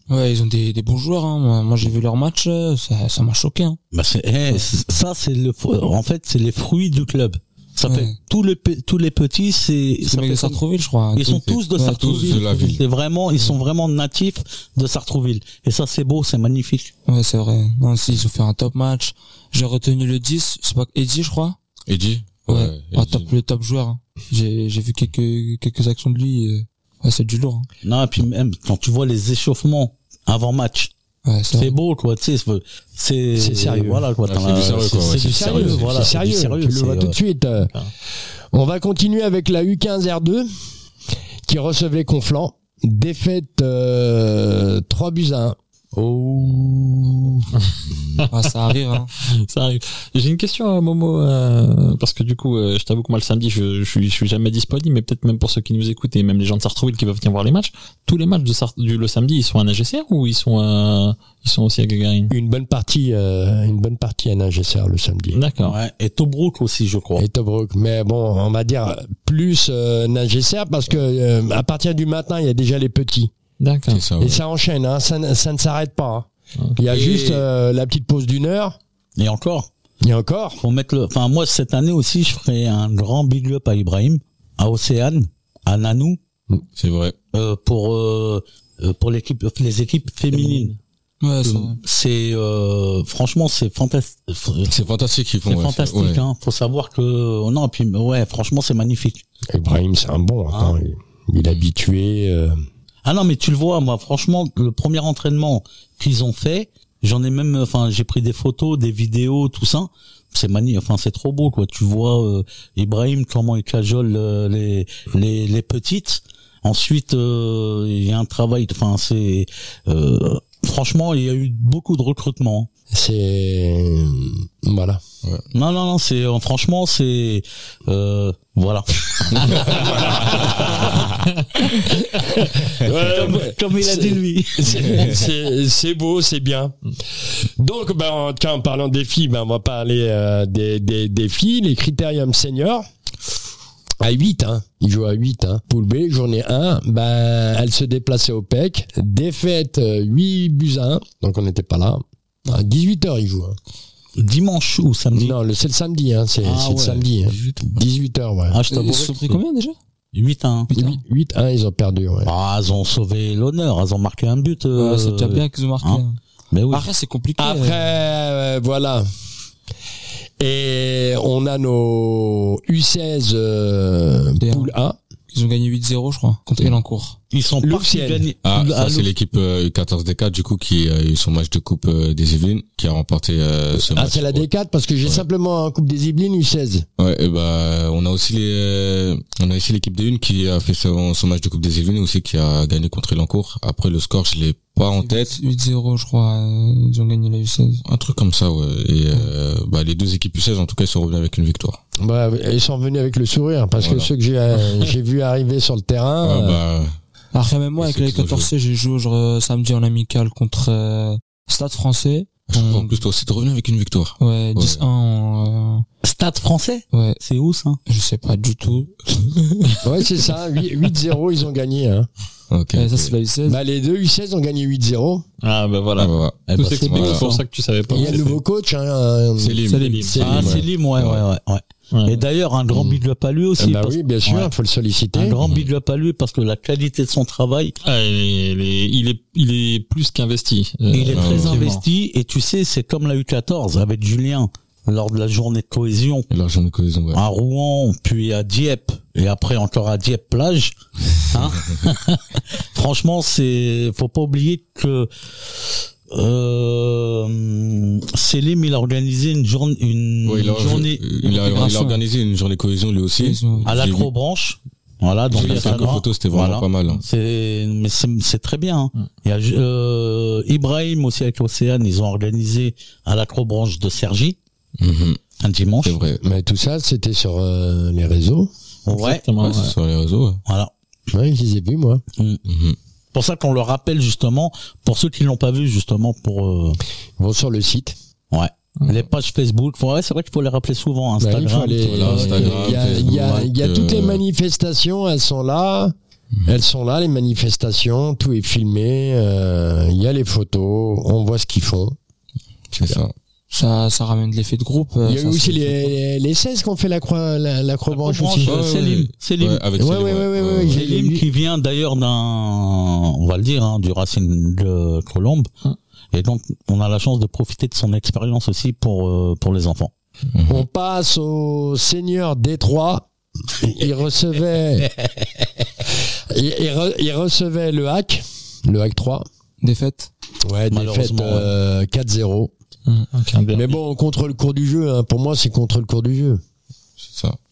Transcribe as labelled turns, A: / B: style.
A: Ouais, ils ont des, des bons joueurs. Hein. Moi, moi, j'ai vu leur match, euh, ça ça m'a choqué. Hein.
B: Bah, c'est- eh, c'est- ça, c'est le. fo- En fait, c'est les fruits du club. Ça
A: Ouais.
B: fait tous les pe- tous les petits, c'est.
A: Ils
B: ça
A: sont de
B: fait comme-
A: Sartrouville, je crois.
B: Ils sont tous de
A: Ouais, tous
B: Sartrouville.
C: de la ville.
B: C'est vraiment, ils sont vraiment natifs de Sartrouville. Et ça, c'est beau, c'est magnifique.
A: Ouais, c'est vrai. Non, si, ils ont fait un top match. J'ai retenu le 10, c'est pas Eddie, je crois.
C: Eddie
A: Ouais.
C: Eddie.
A: Ah, top, le top joueur. hein. J'ai j'ai vu quelques quelques actions de lui. euh, Ouais, c'est du lourd. hein.
B: Non, et puis même, quand tu vois les échauffements avant match.
A: hein. Ouais, ça.
B: C'est beau, quoi, tu sais. c'est-
D: C'est
B: C'est
D: sérieux.
B: Voilà, quoi.
C: Ouais,
B: t'en
C: c'est du
B: as-
C: sérieux, quoi, ouais,
B: C'est du sérieux, voilà.
D: c'est sérieux, tu le
B: c'est,
D: vois tout
B: euh,
D: de suite. euh.
B: Ah.
D: On va continuer avec la U15R2 qui recevait Conflans. Défaite euh, 3 buts à 1.
B: Oh.
A: Ah, ça arrive, hein.
E: Ça arrive. J'ai une question à Momo, euh, parce que du coup, euh, je t'avoue que moi le samedi, je, je, suis, je suis jamais disponible, mais peut-être même pour ceux qui nous écoutent et même les gens de Sartrouville qui veulent venir voir les matchs, tous les matchs de Sart du le samedi, ils sont à Nagesser ou ils sont à, ils sont aussi à Gagarine
D: Une bonne partie, euh, une bonne partie à Ningesser le samedi.
E: D'accord.
B: Ouais, et Tobruk aussi, je crois.
D: Et Tobruk, mais bon, on va dire plus euh, Ningesser parce que euh, à partir du matin, il y a déjà les petits.
E: D'accord.
C: C'est ça, Ah ouais.
D: Et ça enchaîne, hein, ça, ne- ça ne s'arrête pas. hein. Il y a
B: Et-
D: juste euh, la petite pause d'une heure.
B: Et encore,
D: Et encore,
B: faut mettre le. Enfin, moi, cette année aussi, je ferai un grand big up à Ibrahim, à Océane, à Nanou,
C: C'est vrai.
B: euh, pour euh, euh, pour l'équipe, les équipes féminines.
A: Ouais, ça.
B: C'est euh, franchement, c'est fantastique.
C: C'est fantastique qu'ils font.
B: C'est
C: ouais,
B: fantastique,
C: ouais.
B: hein. Faut savoir que non, et puis ouais, franchement, c'est magnifique.
D: Ibrahim, c'est un bon. attends, il, il est habitué. euh,
B: Ah non, mais tu le vois, moi, franchement, le premier entraînement qu'ils ont fait, j'en ai même, enfin, j'ai pris des photos, des vidéos, tout ça. C'est magnifique, enfin, c'est trop beau, quoi. Tu vois euh, Ibrahim comment il cajole euh, les, les les petites. Ensuite, euh, il y a un travail, enfin, c'est euh, franchement, il y a eu beaucoup de recrutement.
D: c'est euh, voilà.
B: Non, non, non, c'est euh, franchement, c'est euh, voilà. Comme il a dit lui.
D: C'est- c'est c'est beau, c'est bien. Donc, ben, en, tout cas, en parlant des filles, ben, on va parler euh, des, des, des filles, les critériums seniors. À 8, hein. Il joue à 8, hein. Poule B, journée 1, ben, elle se déplaçait au PEC. Défaite euh, 8 buts à 1. Donc, on n'était pas là. À 18h, il joue. hein.
B: Dimanche ou samedi
D: Non, le, c'est le samedi, hein. C'est
B: Ah
D: c'est le
B: ouais.
D: samedi. hein. 18h, ouais.
B: Ah, je t'avoue.
A: Ils se sont pris combien déjà
B: 8 1.
D: 8 1, ils ont perdu, ouais.
B: Ah, elles ont sauvé l'honneur, elles ont marqué un but. euh,
A: Ouais, Ah, C'est déjà bien Ah, qu'ils ont marqué.
B: hein. Mais oui.
A: Après, c'est compliqué.
D: Après, euh, voilà. Et on a nos U16 euh,
A: Bien.
D: poule A.
A: Ils ont gagné 8-0, je crois, contre Elancourt.
B: Ils sont
D: Louvre
B: partis
D: Ciel.
B: gagner.
C: Ah, ça,
B: Ah,
C: c'est l'équipe euh, U14D4 du coup qui a eu son match de coupe euh, des Yvelines qui a remporté euh, ce
D: Ah,
C: match.
D: c'est la D4 parce que j'ai
C: Ouais.
D: simplement un Coupe des Yvelines U16.
C: Ouais, et bah, on a aussi les, euh, on a aussi l'équipe des Unes qui a fait son, son match de coupe des Yvelines aussi qui a gagné contre Elancourt. Après le score, je l'ai pas en tête.
A: 8-0, je crois. euh, Ils ont gagné la U16.
C: Un truc comme ça, ouais. Et euh, bah, les deux équipes U16 en tout cas ils sont revenus avec une victoire.
D: Bah, ils sont venus avec le sourire parce que
C: Voilà.
D: ceux que j'ai euh, j'ai vu arriver sur le terrain,
C: Ouais,
D: euh,
C: bah,
A: Après, même moi, avec
C: C'est
A: les
C: qu'ils ont
A: 14C, j'ai joué genre, euh, samedi en amical contre euh, Stade français.
C: Ah, je crois en
A: on-
C: plus toi aussi t'es revenu avec une victoire.
A: Ouais, 10-1. en,
B: Stade français
A: euh, ouais,
B: C'est où ça
A: je sais pas du tout.
D: euh, ouais c'est ça, 8- 8-0 ils ont gagné. Hein.
C: Ok.
A: Ouais,
C: ok.
A: ça, c'est la U16.
D: Bah, les deux U16 ont gagné 8-0.
E: Ah bah
C: Ah,
E: voilà.
C: bah,
B: Eh
E: Tout
B: ben,
C: c'est
B: c'est
E: s'explique,
B: bon,
E: c'est pour
B: ça.
E: ça que tu savais pas.
D: Il y a le nouveau coach. Hein, euh,
C: C'est Lim.
E: C'est Lim.
D: C'est
B: Ah,
D: Lim.
B: c'est Lim, ouais, ouais, ouais. ouais.
E: Ouais.
B: Et d'ailleurs, un grand
D: Mm.
B: big up à lui aussi.
D: bah
B: parce-
D: oui, bien sûr,
B: Ouais.
D: faut le solliciter.
B: Un grand big up à lui parce que la qualité de son travail,
E: Ah, il, est, il est- il est, il est plus qu'investi. Euh,
B: il est
C: ouais,
B: très
C: ouais.
B: investi et tu sais, c'est comme la U14 avec Julien lors de la journée de cohésion
C: Et l'argent de cohésion, ouais.
B: à Rouen, puis à Dieppe, et après encore à Dieppe plage. Hein Franchement, c'est faut pas oublier que euh, Selim il a organisé une journée, une
C: Ouais, il, a,
B: journée
C: il, a, il a organisé une journée cohésion lui aussi.
A: Cohésion.
B: à
C: J'ai vu-
B: l'acrobranche. Voilà, donc
C: J'ai vu quelques photos, Mm. c'était vraiment pas mal. hein.
B: C'est mais c'est c'est très bien. hein. Il y a euh, Ibrahim aussi avec Océane, ils ont organisé à l'acrobranche de Sergi
C: Mhm,
B: un dimanche.
C: C'est vrai.
D: Mais tout ça, c'était sur euh, les réseaux.
B: Ouais,
E: Exactement,
C: Ouais, c'est
E: ouais.
C: Sur les réseaux. ouais.
B: voilà.
D: Ouais, je les ai vus, moi.
C: Mhm.
B: pour ça qu'on le rappelle justement pour ceux qui l'ont pas vu justement pour euh,
D: Ils vont sur le site.
B: ouais les pages Facebook ouais c'est vrai qu'il faut les rappeler souvent
D: Bah, il faut
B: Instagram
D: aller- euh,
C: voilà, Instagram,
D: il y a, il y a- il y a
C: Facebook,
D: toutes les
C: euh,
D: manifestations, elles sont là. Elles sont là, les manifestations, tout est filmé, euh, il y a les photos, on voit ce qu'ils font.
C: C'est ça.
A: Ça, ça ramène de l'effet de groupe. euh,
D: Il y a eu
A: ça,
D: aussi
A: c'est-
D: les, les 16 qu'on fait la croix, la, la croix branche aussi.
B: Croix-Branche, Euh, Selim, Selim.
C: Ouais, avec
D: Ouais,
C: Selim,
D: ouais, ouais, ouais, ouais,
B: C'est Lim
D: lui-
B: qui vient d'ailleurs d'un on va le dire hein, du Racine de Colombe
C: Hein.
E: Hum.
B: et donc on a la chance de profiter de son expérience aussi pour euh, pour les enfants
D: On passe au seigneur Détroit. Il recevait, il, il re- il recevait le hack, le hack 3.
A: Défaite.
D: Ouais, défaite
B: Malheureusement, ouais.
D: euh, 4-0.
E: Aucun derby.
D: Mais bon, on contrôle le cours du jeu. hein. Pour moi, c'est contre le cours du jeu.
C: C'est ça.